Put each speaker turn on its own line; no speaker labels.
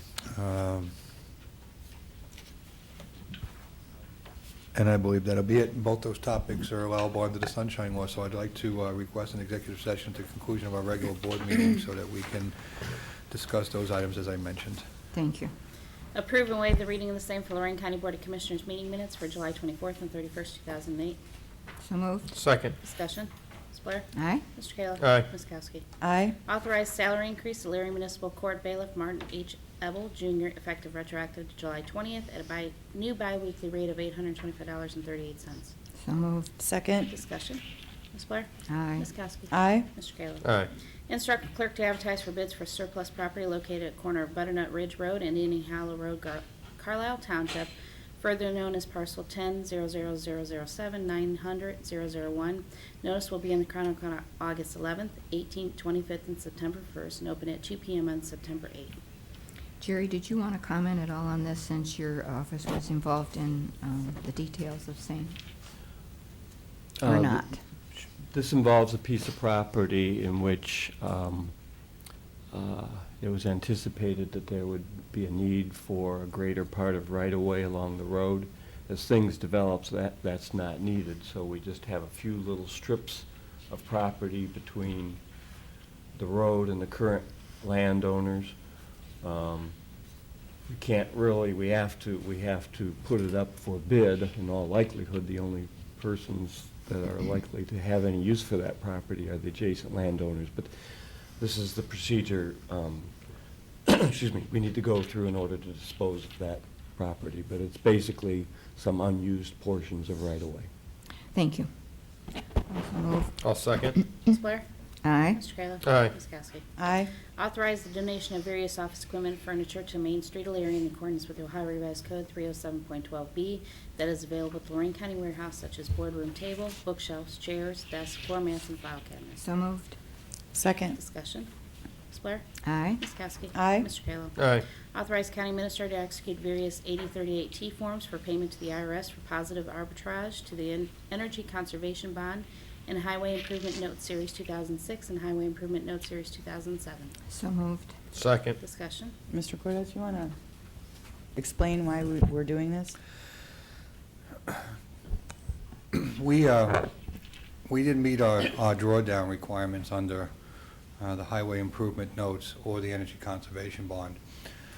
Um, And I believe that'll be it. Both those topics are allowable under the Sunshine Law, so I'd like to uh, request an executive session at the conclusion of our regular board meeting so that we can discuss those items as I mentioned.
Thank you.
Approve and waive the reading of the same for Lorraine County Board of Commissioners meeting minutes for July 24th and 31st, 2008.
So moved.
Second.
Discussion. Ms. Blair?
Aye.
Mr. Kayla?
Aye.
Ms. Kowski?
Aye.
Authorize salary increase to Larry Municipal Court Bailiff Martin H. Ebel Jr. effective retroactive to July 20th at a bi- new biweekly rate of $825.38.
So moved.
Second.
Discussion. Ms. Blair?
Aye.
Ms. Kowski?
Aye.
Mr. Kayla?
Aye.
Instruct the clerk to advertise for bids for surplus property located at corner of Butternut Ridge Road and Indian Hollow Road, Gar- Carlisle Township, further known as parcel 10-00007-900-001. Notice will be in the Chronicle on August 11th, 18th, 25th, and September 1st, and open at 2 PM on September 8th.
Jerry, did you want to comment at all on this since your office was involved in um, the details of same? Or
Uh,
not?
This involves a piece of property in which um, uh, it was anticipated that there would be a need for a greater part of right-of-way along the road. As things develop, that, that's not needed, so we just have a few little strips of property between the road and the current landowners. Um, We can't really, we have to, we have to put it up for bid. In all likelihood, the only persons that are likely to have any use for that property are the adjacent landowners. But this is the procedure, um, excuse me, we need to go through in order to dispose of that property. But it's basically some unused portions of right-of-way.
Thank you. So moved.
I'll second.
Ms. Blair?
Aye.
Mr. Kayla?
Aye.
Ms. Kowski?
Aye.
Authorize the donation of various office equipment and furniture to Main Street Illyria in accordance with Ohio Revised Code 307.12B that is available at the Lorraine County Warehouse such as boardroom table, bookshelves, chairs, desks, floor mats, and file cabinets.
So moved.
Second.
Discussion. Ms. Blair?
Aye.
Ms. Kowski?
Aye.
Mr. Kayla?
Aye.
Authorize County Administrator to execute various 8038T forms for payment to the IRS for positive arbitrage to the En- Energy Conservation Bond and Highway Improvement Note Series 2006 and Highway Improvement Note Series 2007.
So moved.
Second.
Discussion.
Mr. Cortez, you want to explain why we- we're doing this?
We, uh, we didn't meet our our drawdown requirements under uh, the highway improvement notes or the energy conservation bond.